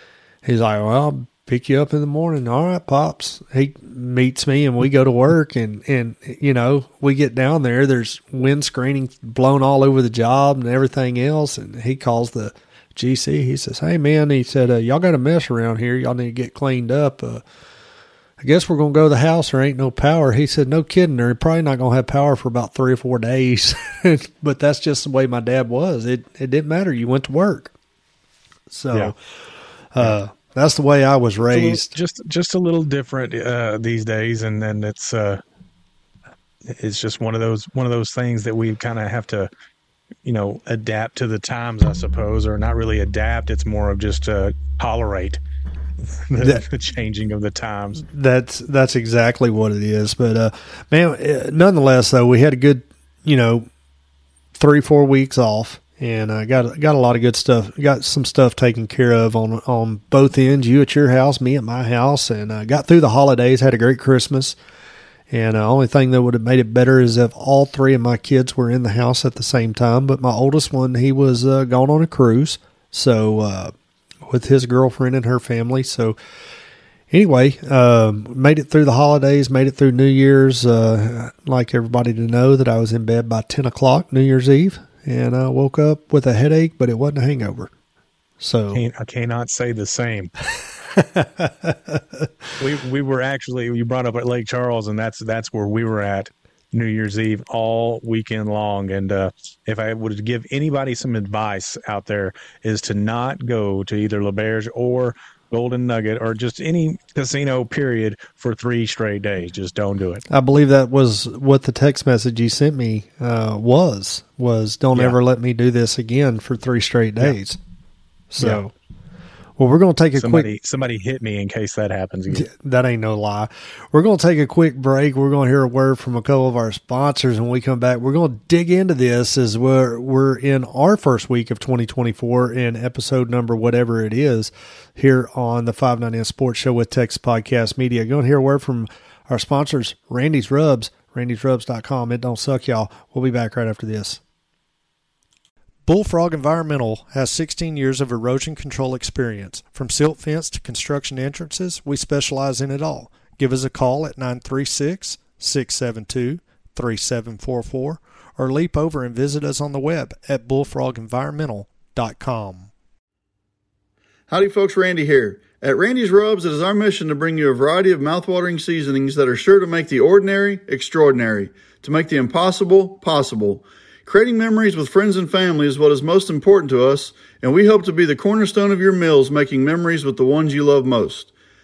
he's like, "Well, pick you up in the morning. All right, pops. He meets me and we go to work and and you know we get down there. There's wind screening blown all over the job and everything else. And he calls the GC. He says, "Hey man," he said, uh, "Y'all got a mess around here. Y'all need to get cleaned up." Uh, I guess we're gonna go to the house. There ain't no power. He said, "No kidding. They're probably not gonna have power for about three or four days." but that's just the way my dad was. It it didn't matter. You went to work. So, yeah. uh, that's the way I was raised. Just just a little different uh, these days, and then it's uh, it's just one of those one of those things that we kind of have to, you know, adapt to the times, I suppose, or not really adapt. It's more of just uh, tolerate. the, That- the changing of the times. That's that's exactly what it is. But uh, man, uh, nonetheless, though, we had a good, you know, three four weeks off, and uh, got got a lot of good stuff. Got some stuff taken care of on on both ends. You at your house, me at my house, and uh, got through the holidays. Had a great Christmas. And uh, only thing that would have made it better is if all three of my kids were in the house at the same time. But my oldest one, he was uh, gone on a cruise, so uh, with his girlfriend and her family. So anyway, um, made it through the holidays, made it through New Year's. Uh, like everybody to know that I was in bed by 10 o'clock New Year's Eve, and I woke up with a headache, but it wasn't a hangover. So, Can't, I cannot say the same. we we were actually you brought up at Lake Charles, and that's that's where we were at New Year's Eve all weekend long. And uh, if I would give anybody some advice out there, is to not go to either L'Auberge's or Golden Nugget or just any casino period for three straight days. Just don't do it. I believe that was what the text message you sent me uh, was was don't Yeah. ever let me do this again for three straight Yeah. days. So, well, we're going to take a quick Somebody somebody hit me in case that happens again. That ain't no lie. We're going to take a quick break. We're going to hear a word from a couple of our sponsors. When we come back, we're going to dig into this as we're, we're in our first week of 2024 in episode number whatever it is here on the 599 Sports Show with Texas Podcast Media. Going to hear a word from our sponsors, Randy's Rubs, randysrubs.com. It don't suck, y'all. We'll be back right after this. Bullfrog Environmental has 16 years of erosion control experience. From silt fence to construction entrances, we specialize in it all. Give us a call at 936 672 3744 or leap over and visit us on the web at bullfrogenvironmental.com. Howdy, folks. Randy here. At Randy's Rubs, it is our mission to bring you a variety of mouthwatering seasonings that are sure to make the ordinary extraordinary, to make the impossible possible. Creating memories with friends and family is what is most important to us, and we hope to be the cornerstone of your meals, making memories with the ones you love most.